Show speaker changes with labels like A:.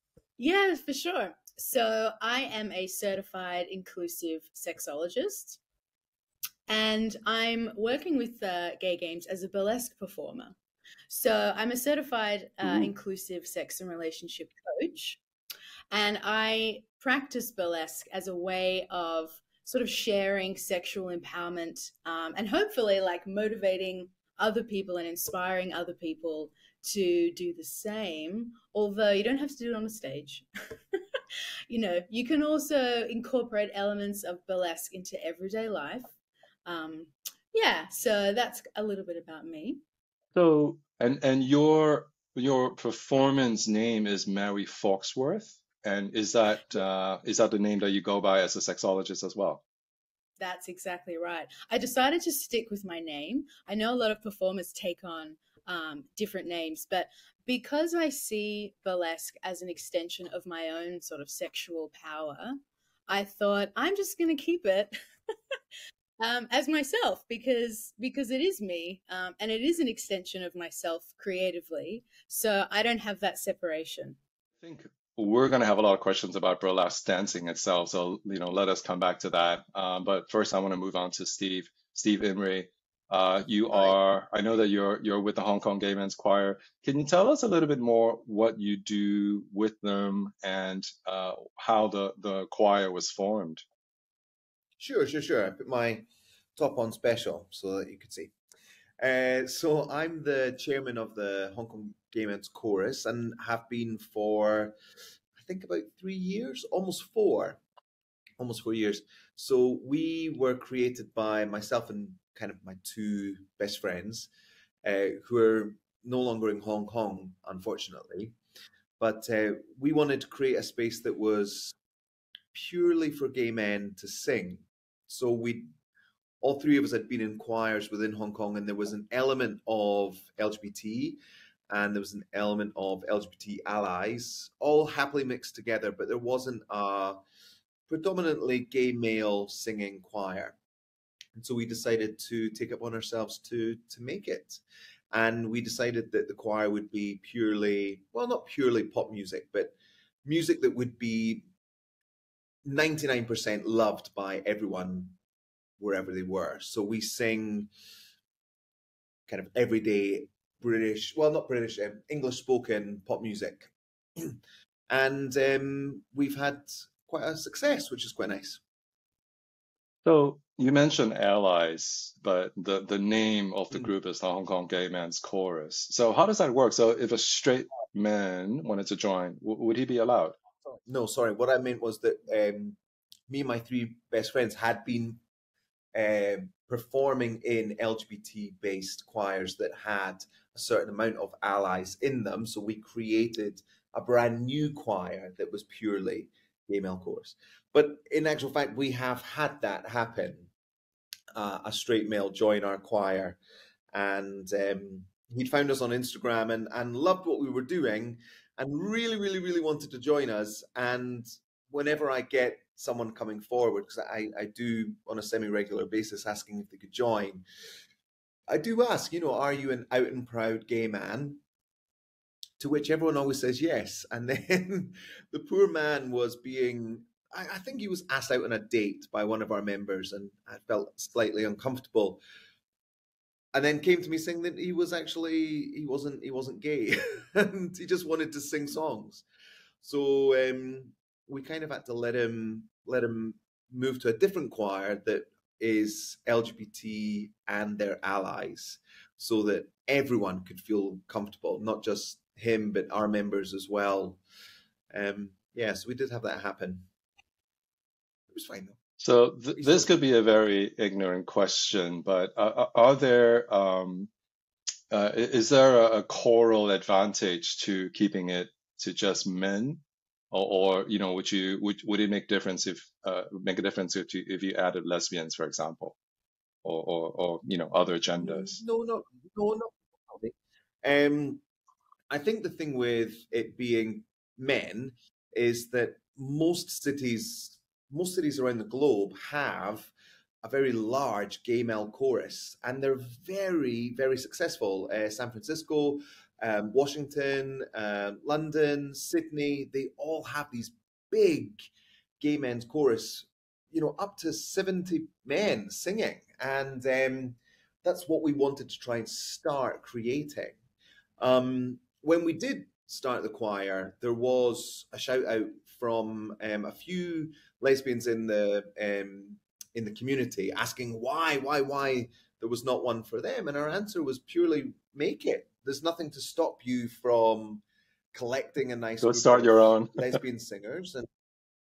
A: Yeah, for sure. So I am a certified inclusive sexologist, and I'm working with uh, Gay Games as a burlesque performer. So I'm a certified uh, inclusive sex and relationship coach, and I practice burlesque as a way of sort of sharing sexual empowerment um, and hopefully like motivating other people and inspiring other people to do the same although you don't have to do it on a stage. You know you can also incorporate elements of burlesque into everyday life. Um, yeah so that's a little bit about me
B: so and and your your performance name is mary foxworth and is that uh, is that the name that you go by as a sexologist as well?
A: That's exactly right. I decided to stick with my name. I know a lot of performers take on um, different names, but because I see burlesque as an extension of my own sort of sexual power, I thought I'm just going to keep it um, as myself because because it is me um, and it is an extension of myself creatively. So I don't have that separation.
B: I think we're going to have a lot of questions about burlesque dancing itself. So, you know, let us come back to that. Um, but first, I want to move on to Steve. Steve Imrie, uh, you are, I know that you're, you're with the Hong Kong Gay Men's Choir. Can you tell us a little bit more what you do with them and uh, how the, the choir was formed?
C: Sure, sure, sure. I put my top on special so that you could see. Uh, so I'm the chairman of the Hong Kong Gay Men's Chorus and have been for, I think, about three years, almost four, almost four years. So we were created by myself and kind of my two best friends, uh, who are no longer in Hong Kong, unfortunately. But uh, we wanted to create a space that was purely for gay men to sing. So we all three of us had been in choirs within Hong Kong, and there was an element of LGBT and there was an element of LGBT allies, all happily mixed together, but there wasn't a predominantly gay male singing choir. And so we decided to take up on ourselves to to make it. And we decided that the choir would be purely, well, not purely pop music, but music that would be 99% loved by everyone wherever they were. So we sing kind of everyday British, well, not British, um, English spoken pop music. and um, we've had quite a success, which is quite nice.
B: So you mentioned allies, but the, the name of the mm. group is the Hong Kong Gay Men's Chorus. So how does that work? So if a straight man wanted to join, w- would he be allowed?
C: No, sorry. What I meant was that um, me and my three best friends had been uh, performing in LGBT based choirs that had a certain amount of allies in them. So we created a brand new choir that was purely gay male chorus. But in actual fact, we have had that happen. Uh, a straight male join our choir, and um, he'd found us on Instagram and and loved what we were doing, and really, really, really wanted to join us. And whenever I get someone coming forward because I, I do on a semi-regular basis asking if they could join. I do ask you know are you an out and proud gay man? To which everyone always says yes. And then the poor man was being I, I think he was asked out on a date by one of our members and i felt slightly uncomfortable. And then came to me saying that he was actually he wasn't he wasn't gay. And he just wanted to sing songs. So um, we kind of had to let him let him move to a different choir that is LGBT and their allies, so that everyone could feel comfortable, not just him but our members as well. Um, yeah, so we did have that happen. It was fine though.
B: So th- this could be a very ignorant question, but uh, are there um, uh, is there a, a, choral advantage to keeping it to just men, or, or you know, would you would would it make difference if uh, make a difference if you if you added lesbians, for example, or or, or you know other genders?
C: No, no, no, no. Um, I think the thing with it being men is that most cities, most cities around the globe have a very large gay male chorus, and they're very, very successful. Uh, San Francisco, um, Washington, uh, London, Sydney, they all have these big gay men's chorus, you know, up to 70 men singing. And um, that's what we wanted to try and start creating. Um, when we did start the choir, there was a shout out from um, a few lesbians in the um, in the community asking why, why, why there was not one for them, and our answer was purely make it. There's nothing to stop you from collecting a nice.
B: Go start your own
C: lesbian singers and,